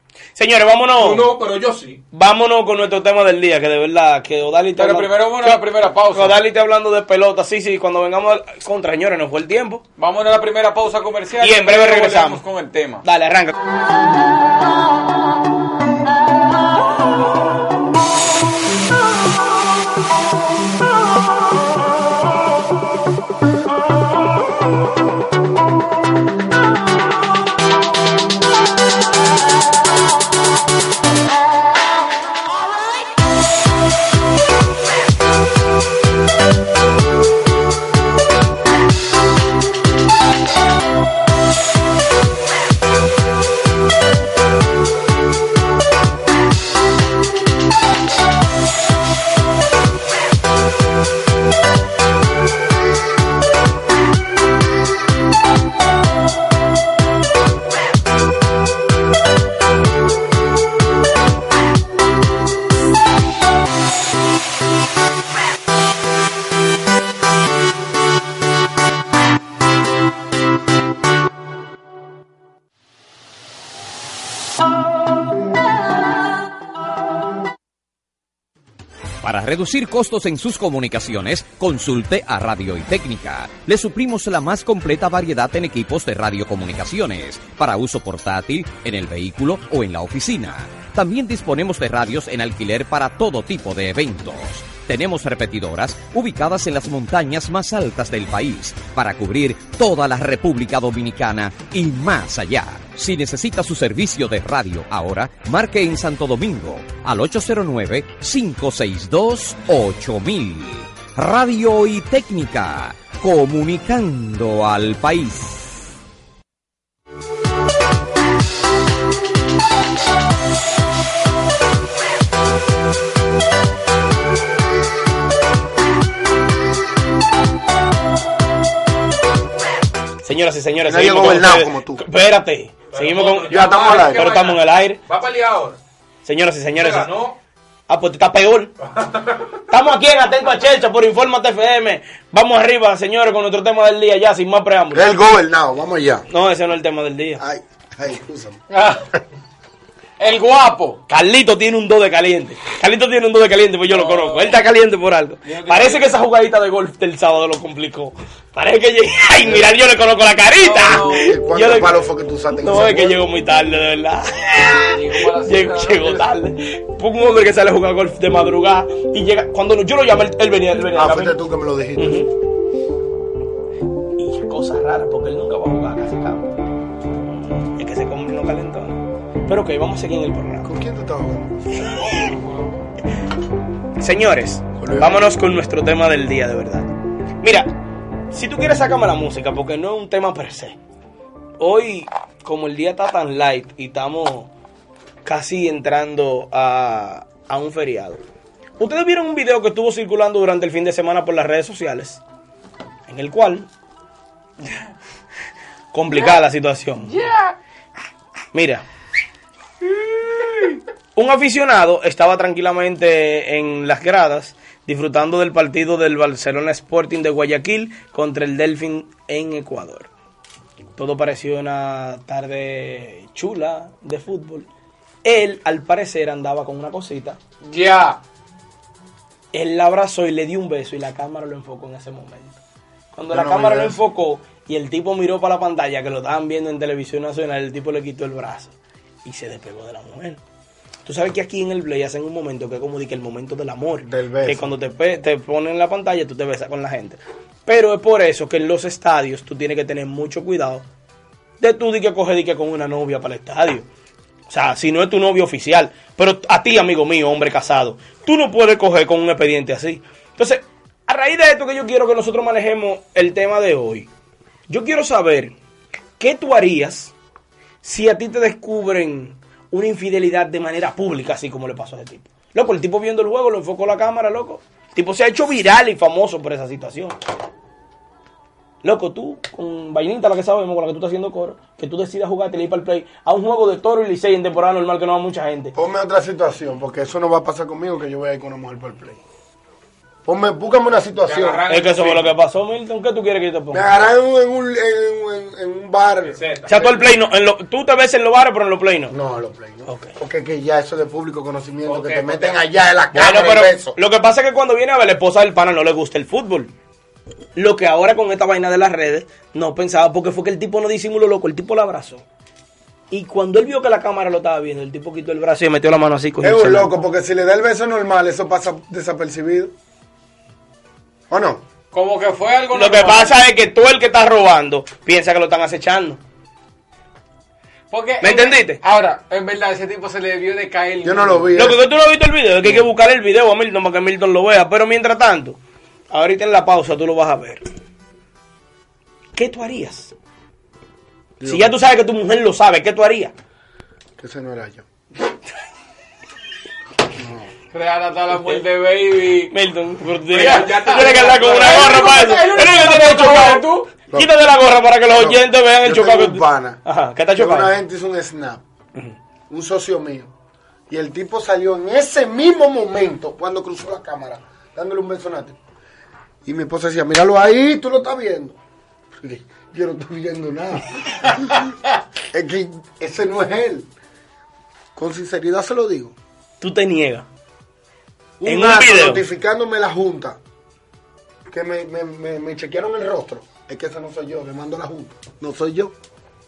Señores, vámonos. Tú no, pero yo sí. Vámonos con nuestro tema del día, que de verdad, que Odali está Pero primero vamos a la que- primera pausa. que Odali está hablando de pelota. Sí, sí, cuando vengamos al- contra, señores, nos fue el tiempo. Vamos a la primera pausa comercial. Y en breve luego regresamos. volvemos con el tema. Dale, arranca. Para reducir costos en sus comunicaciones, consulte a Radio y Técnica. Le suplimos la más completa variedad en equipos de radiocomunicaciones para uso portátil, en el vehículo o en la oficina. También disponemos de radios en alquiler para todo tipo de eventos. Tenemos repetidoras ubicadas en las montañas más altas del país para cubrir toda la República Dominicana y más allá. Si necesita su servicio de radio ahora, marque en Santo Domingo al 809-562-8000. Radio y Técnica, comunicando al país. Señoras y señores, No seguimos llegó con Bernardo ustedes. como tú. Espérate. seguimos con. Ya estamos al aire. Pero estamos en el aire. Va a pelear ahora. Señoras y señores. Ganó. Ah, pues está peor. Estamos aquí en Atento a Chelcha por Informa FM. Vamos arriba, señores, con nuestro tema del día ya, sin más preámbulos. El gobernado, vamos allá. No, ese no es el tema del día. Ay, Ay, escúchame. El guapo. Carlito tiene un 2 de caliente. Carlito tiene un 2 de caliente, pues yo lo conozco. Él está caliente por algo. Parece que esa jugadita de golf del sábado lo complicó. Parece que llegué. Ay, mirar, yo le conozco la carita. Yo ¿Cuántos le- palos fue que tú usaste en No, ese es que juego? llegó muy tarde, de verdad. Llegó a las Llegó, seis de la llegó tarde. Fue un hombre que sale a jugar golf de madrugada y llega. Cuando yo lo llamé, él- él venía, él venía. Ah, a fuiste tú que me lo dijiste. Y cosas raras, porque él nunca va a jugar casi campo. Es que se come no calentó. Pero ok, vamos a seguir en el programa. ¿Con quién tú estabas jugando? Señores, Volvemos. vámonos con nuestro tema del día, de verdad. Mira, si tú quieres sacarme la música, porque no es un tema per se. Hoy, como el día está tan light y estamos casi entrando a, a un feriado. Ustedes vieron un video que estuvo circulando durante el fin de semana por las redes sociales, en el cual... complicada la situación. Mira, un aficionado estaba tranquilamente en las gradas disfrutando del partido del Barcelona Sporting de Guayaquil contra el Delfín en Ecuador. Todo pareció una tarde chula de fútbol. Él, al parecer, andaba con una cosita. Ya. Él la abrazó y le dio un beso y la cámara lo enfocó en ese momento. Cuando Yo la no cámara vi lo eso. enfocó y el tipo miró para la pantalla que lo estaban viendo en televisión nacional, el tipo le quitó el brazo y se despegó de la mujer. Tú sabes que aquí en el Play hacen un momento que es como de que el momento del amor. Del beso. Que cuando te, pe- te ponen la pantalla tú te besas con la gente. Pero es por eso que en los estadios tú tienes que tener mucho cuidado de tú de que coger de que con una novia para el estadio. O sea, si no es tu novio oficial. Pero a ti, amigo mío, hombre casado, tú no puedes coger con un expediente así. Entonces, a raíz de esto que yo quiero que nosotros manejemos el tema de hoy, yo quiero saber qué tú harías si a ti te descubren una infidelidad de manera pública, así como le pasó a ese tipo. Loco, el tipo viendo el juego, lo enfocó la cámara, loco. El tipo se ha hecho viral y famoso por esa situación. Loco, tú, con vainita la que sabemos, con la que tú estás haciendo coro, que tú decidas jugarte el para Play a un juego de toro y licey en temporada normal que no va mucha gente. Ponme otra situación, porque eso no va a pasar conmigo que yo voy a ir con una mujer por el play. Ponme, búscame una Te situación. agarran. Es que eso fue lo que pasó, Milton. ¿Qué tú quieres que yo te Me ponga? agarraron en un, en, un- en- en un bar. O sea, tú el Play no. en lo- tú te ves en los bares, pero en los Play no. No, los play, ¿no? Ok. Porque que ya eso es de público conocimiento, Ok, que te ok. meten allá en la Bueno, cámara pero el beso. lo que pasa es que cuando viene a ver la esposa del pana no le gusta el fútbol. Lo que ahora con esta vaina de las redes no pensaba, porque fue que el tipo no disimuló loco, el tipo la abrazó. Y cuando él vio que la cámara lo estaba viendo, el tipo quitó el brazo y metió la mano así con Es el un celular. loco, pues. porque si le da el beso normal, eso pasa desapercibido. ¿O no? Como que fue algo Lo que normal. pasa es que tú el que está robando piensa que lo están acechando. Porque- ¿Me entendiste? Ahora, en verdad, ese tipo se le debió de caer. Yo no lo vi. ¿eh? Lo que eso. que tú no has visto el video es que hay que buscar el video a Milton para que Milton lo vea. Pero mientras tanto, ahorita en la pausa tú lo vas a ver. ¿Qué tú harías? Si ya tú sabes que tu mujer lo sabe, ¿qué tú harías? Que ese no era yo. Real hasta Eh, la muerte, baby. Milton, pero tú tienes, Mira, que- ya tú está. tienes que andar con una El gorra único para que- eso. el El único único que que te ha está chocado chocado tú. eres tú. Quítate la gorra para que los No, oyentes vean el yo tengo chocado. un pana. Ajá, ¿qué está Que Una chocado? gente hizo un snap. Un socio mío. Y el tipo salió en ese mismo momento cuando cruzó la cámara, dándole un beso a Nati. Y mi esposa decía, míralo ahí, tú lo estás viendo. Y dije, Yo no estoy viendo nada. es que ese no es él. Con sinceridad se lo digo. Tú te niegas. Un En un acto video. notificándome la junta que me, me, me, me chequearon el rostro. Es que ese no soy yo, le mando a la junta. No soy yo.